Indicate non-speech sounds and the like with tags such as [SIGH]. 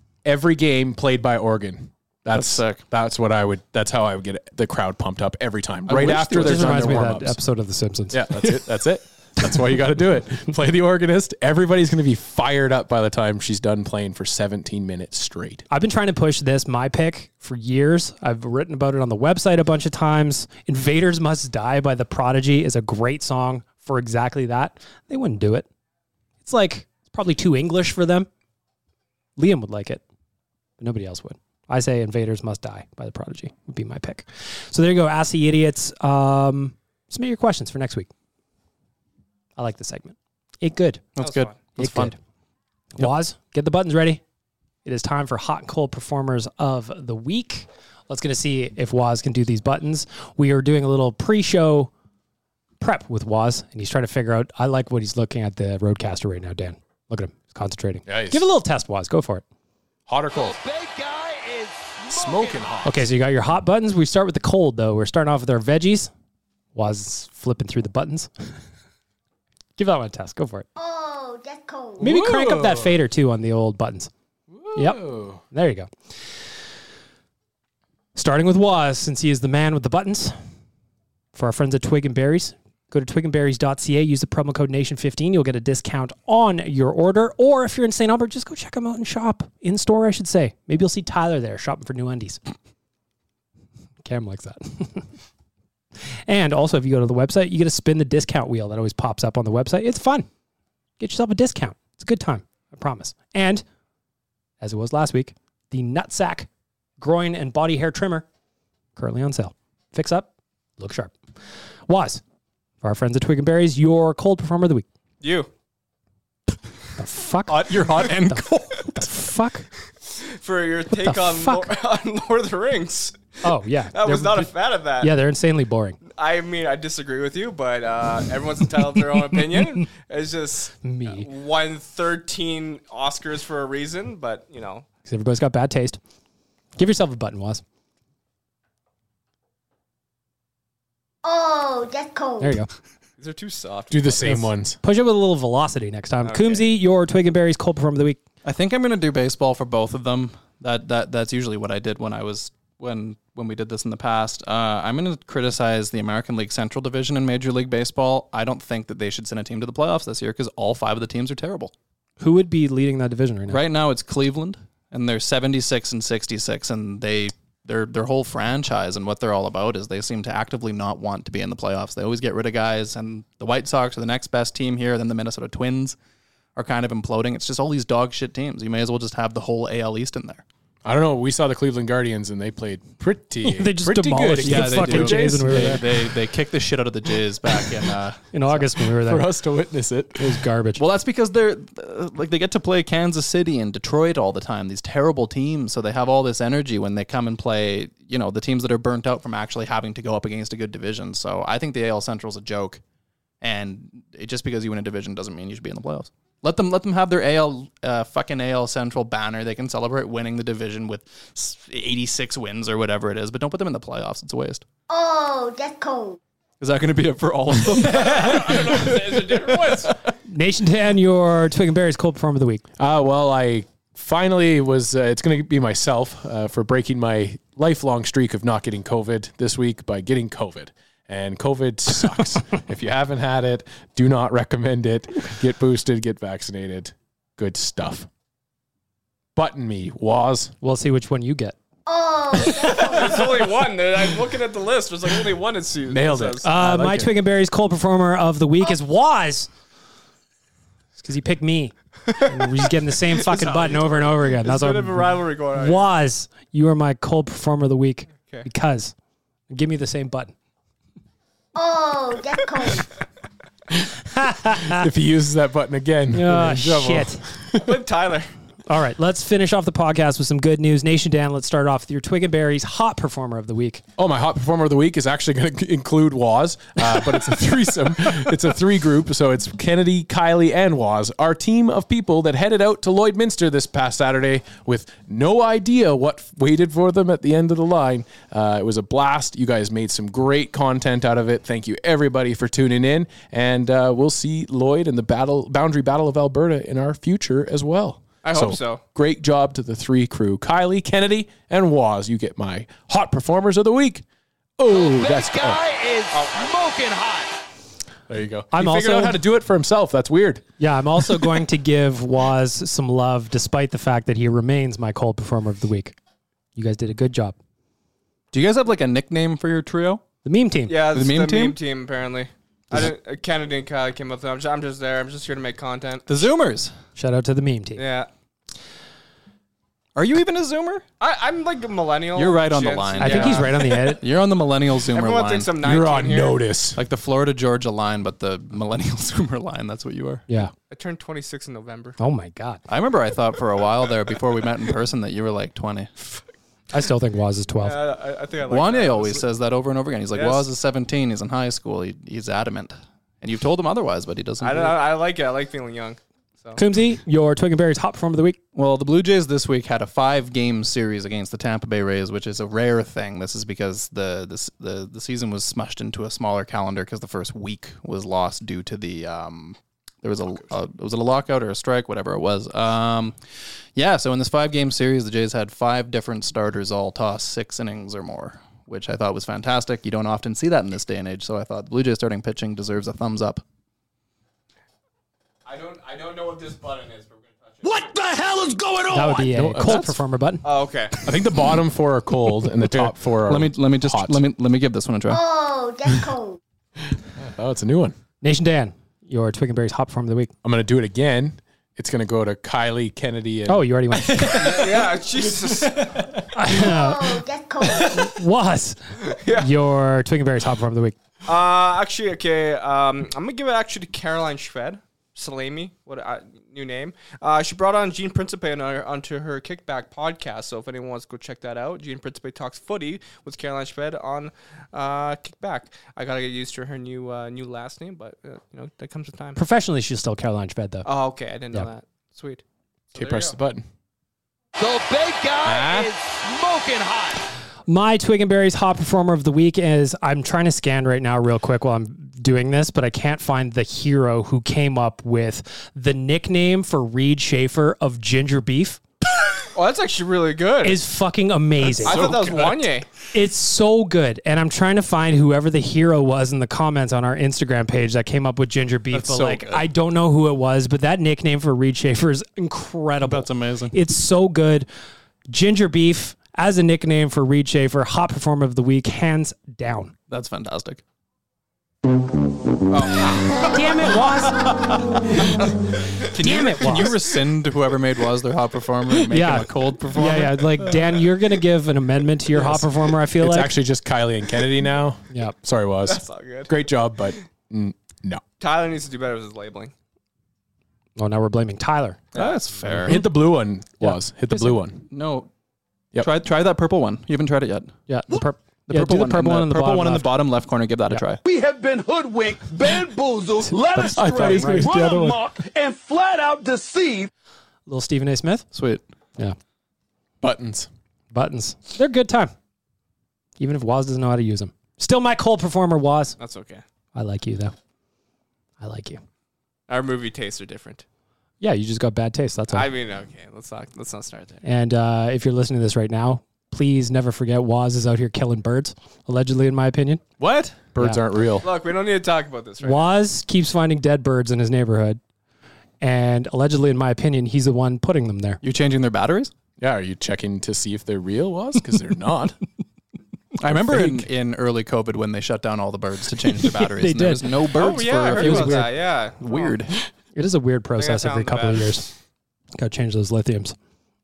every game played by Oregon. That's, That's sick. That's what I would. That's how I would get the crowd pumped up every time. I Right wish after there they're This was- done reminds their me of warm that ups. episode of The Simpsons. [LAUGHS] Yeah, that's it. That's it. That's why you got to do it. Play the organist. Everybody's going to be fired up by the time she's done playing for 17 minutes straight. I've been trying to push this my pick for years. I've written about it on the website a bunch of times. Invaders Must Die by The Prodigy is a great song for exactly that. They wouldn't do it. It's like it's probably too English for them. Liam would like it, but nobody else would. I say Invaders Must Die by The Prodigy would be my pick. So there you go, Ask the Idiots. Um, submit your questions for next week. I like this segment. It good. That's was good. fun. That's It fun. could. Waz, get the buttons ready. It is time for hot and cold performers of the week. Let's gonna see if Waz can do these buttons. We are doing a little pre-show prep with Waz, and he's trying to figure out. I like what he's looking at the Roadcaster right now, Dan. Look at him. He's concentrating. Nice. Give it a little test, Waz. Go for it. Hot or cold? smoking hot. Okay, so you got your hot buttons. We start with the cold, though. We're starting off with our veggies. Waz is flipping through the buttons. [LAUGHS] Give that one a test. Go for it. Oh, that's cold. Maybe crank up that fader, too, on the old buttons. Whoa. Yep. There you go. Starting with Waz, since he is the man with the buttons. For our friends at Twig and Berries, go to twigandberries.ca, use the promo code NATION15. You'll get a discount on your order. Or if you're in St. Albert, just go check them out and shop. In store, I should say. Maybe you'll see Tyler there shopping for new undies. Cam likes that. [LAUGHS] and also, if you go to the website, you get to spin the discount wheel that always pops up on the website. It's fun. Get yourself a discount. It's a good time, I promise. And as it was last week, the nutsack groin and body hair trimmer currently on sale. Fix up, look sharp. Was for our friends at Twig and Berries, your cold performer of the week. You. The fuck? Uh, Hot, you're hot and cold. the fuck? For your take the on, fuck? Lord, [LAUGHS] on Lord of the Rings. Oh [LAUGHS] yeah, I was They're- not a fan of that. Yeah, they're insanely boring. I mean, I disagree with you, but uh, everyone's entitled to their own opinion. It's just uh, Me. won 13 Oscars for a reason, but you know, Because everybody's got bad taste. Give yourself a button, Was. Oh, that's cold. There you go. these are too soft. Do the same ones. Push it with a little velocity next time. Okay. Coomsey, your Twig and Berries cold performer of the week. I think I'm gonna do baseball for both of them. That that that's usually what I did when I was when when we did this in the past. Uh, I'm gonna criticize the American League Central Division in Major League Baseball. I don't think that they should send a team to the playoffs this year because all five of the teams are terrible. Who would be leading that division right now? Right now, it's Cleveland, and they're 76 and 66, and they their their whole franchise and what they're all about is they seem to actively not want to be in the playoffs. They always get rid of guys, and the White Sox are the next best team here. Then the Minnesota Twins are kind of imploding. It's just all these dog shit teams. You may as well just have the whole AL East in there. I don't know. We saw the Cleveland Guardians and they played pretty. [LAUGHS] They just pretty demolished good the against fucking Blue Jays Jays. and we were they, there. they they kicked the shit out of the Jays back in. Uh, In August when we were [LAUGHS] there, For it us to witness it. was garbage. well, that's because they're uh, like they get to play Kansas City and Detroit all the time. These terrible teams, so they have all this energy when they come and play. You know the teams that are burnt out from actually having to go up against a good division. So I think the AL Central is a joke, and it, just because you win a division doesn't mean you should be in the playoffs. Let them let them have their AL uh, fucking AL Central banner. They can celebrate winning the division with s- 86 wins or whatever it is, but don't put them in the playoffs. It's a waste. Oh, that's cold. Is that going to be it for all of them? Nation 10, your Twig and Berries cold performer of the week. Uh, well, I finally was. Uh, it's going to be myself uh, for breaking my lifelong streak of not getting COVID this week by getting COVID. And COVID sucks. if you haven't had it, do not recommend it. Get boosted, get vaccinated. Good stuff. Button me, Waz. We'll see which one you get. Oh, that's cold. There's only one. that- I'm looking at the list. There's like only one. It's Nailed it. says. Uh, I like my it. Twig and Berries cold performer of the week is Waz. Because he picked me. And he's getting [LAUGHS] the same fucking button over and over again. That's There's a what bit of a rivalry going on. Waz, you are my cold performer of the week Okay. because give me the [LAUGHS] same button. Oh, that's cold. if he uses that button again, we're in Oh, trouble. shit. With Tyler. All right, let's finish off the podcast with some good news. Nation Dan, let's start off with your Twig and Berries hot performer of the week. Oh, my hot performer of the week is actually going to [LAUGHS] include Waz, uh, but it's a [LAUGHS] threesome. it's a three group, so it's Kennedy, Kylie, and Waz. Our team of people that headed out to Lloydminster this past Saturday with no idea what f- waited for them at the end of the line. Uh, it was a blast. You guys made some great content out of it. Thank you everybody for tuning in, and uh, we'll see Lloyd and the battle boundary battle of Alberta in our future as well. I hope so. Great job to the three crew. Kylie, Kennedy, and Waz. You get my hot performers of the week. Oh, that's guy is smoking hot. There you go. I'm he figured also- out how to do it for himself. That's weird. Yeah, [LAUGHS] I'm also going to give Waz some love, despite the fact that he remains my cold performer of the week. You guys did a good job. Do you guys have like a nickname for your trio? The meme team. Yeah, The it's meme the team? meme team apparently. I didn't, uh, Kennedy and Kyle came up. with it. I'm just, I'm just there. I'm just here to make content. The Zoomers. Shout out to the meme team. Yeah, Are you even a Zoomer? I, I'm like a millennial. You're right on the Gen Z. line. I think Yeah. he's right on the [LAUGHS] edit. You're on the millennial Zoomer Everyone line. thinks I'm 19 You're on here. notice. like the Florida Georgia line, but the millennial [LAUGHS] Zoomer line. That's what you are. Yeah. I turned 26 in November. Oh my God. I remember I thought for a while there before we met in person that you were like 20. I still think Waz is 12. Yeah, I, I think I like Wanye that. always says that over and over again. He's like, Yes. Waz is 17. He's in high school. He, he's adamant. And you've told him otherwise, but he doesn't. I don't. believe it. I like it. I like feeling young. So. Coomsey, your Twig and Berry top performer of the week. Well, the Blue Jays this week had a five-game series against the Tampa Bay Rays, which is a rare thing. This is because the the s- the, the season was smushed into a smaller calendar because the first week was lost due to the um, there was a, a was it a lockout or a strike, whatever it was. Um, yeah, so in this five-game series, the Jays had five different starters all toss six innings or more, which I thought was fantastic. You don't often see that in this day and age, so I thought the Blue Jays starting pitching deserves a thumbs up. I don't. I don't know what this button is. But What the hell is going on? That would be a No, uh, cold that's- performer button. oh, okay. I think the bottom four are cold and the top four are. Let me let me just hot. let me let me give this one a try. Oh, that's cold. Oh, it's a new one. Nation Dan, your Twig and Berry's top performer of the week. I'm gonna do it again. It's gonna go to Kylie Kennedy. And Oh, you [LAUGHS] already [LAUGHS] went. yeah. Jesus. Oh, that's cold. [LAUGHS] Was your Twig and Berry's top performer of the week. [LAUGHS] Uh, actually, okay. Um, I'm gonna give it actually to Caroline Shved, Salami, what uh, new name. Uh, she brought on Gene Principe on her, onto her Kickback podcast. So if anyone wants to go check that out, Gene Principe talks footy with Caroline Shved on uh, Kickback. I gotta get used to her new uh, new last name, but uh, you know that comes with time. Professionally, she's still Caroline Shved, though. Oh, okay. I didn't know Yeah. that. Sweet. So Okay, there press you the go. button. Ah. The big guy is smoking hot. My Twig and Berry's hot performer of the week is I'm trying to scan right now, real quick, while I'm doing this, but I can't find the hero who came up with the nickname for Reed Schaefer of Ginger Beef. Oh, that's actually really good. Is fucking amazing. I thought that was Wanye. It's so good. And I'm trying to find whoever the hero was in the comments on our Instagram page that came up with Ginger Beef. That's but so like, good. I don't know who it was, but that nickname for Reed Schaefer is incredible. That's amazing. It's so good. Ginger Beef as a nickname for Reed Schaefer, hot performer of the week, hands down. That's fantastic. Damn it, was. Can Damn you, it, Can you Woz. rescind whoever made Was their hot performer and make Yeah. him a cold performer? Yeah, yeah. Like Dan, you're gonna give an amendment to your hot performer. I feel It's like. actually just Kylie and Kennedy now. yeah. Sorry, was That's all good. great job, but mm, no. Tyler needs to do better with his labeling. Oh, now we're blaming Tyler. That's fair. Hit the blue one. Was hit the blue one. no. Yep. Try try that purple one. You haven't tried it yet. Yeah. The, purp- The yeah, purple do one. the purple one, and in the purple bottom one in the left. bottom left corner. Give that a Yeah. try. We have been hoodwinked, [LAUGHS] bamboozled, led I thought he astray, was gonna do the run other one. amok, and flat out deceived. Little Stephen A. Smith. Sweet. Yeah. Buttons. buttons. They're a good time. Even if Waz doesn't know how to use them. Still my cold performer, Waz. That's okay. I like you though. I like you. Our movie tastes are different. Yeah, you just got bad taste. That's all. I mean, okay. Let's not let's not start there. and uh, if you're listening to this right now, please never forget Waz is out here killing birds, allegedly, in my opinion. What? Birds Yeah. aren't real. Look, we don't need to talk about this right now. Waz keeps finding dead birds in his neighborhood. And allegedly, in my opinion, he's the one putting them there. You're changing their batteries. Yeah, are you checking to see if they're real? Was because they're not. I remember in, in early COVID when they shut down all the birds [LAUGHS] to change their batteries. They and There did. was [LAUGHS] no birds Oh yeah, I for a heard few was about weeks. weird. that. Yeah, Weird. It is a weird I process found every the couple of batteries. years. Got to change those lithiums.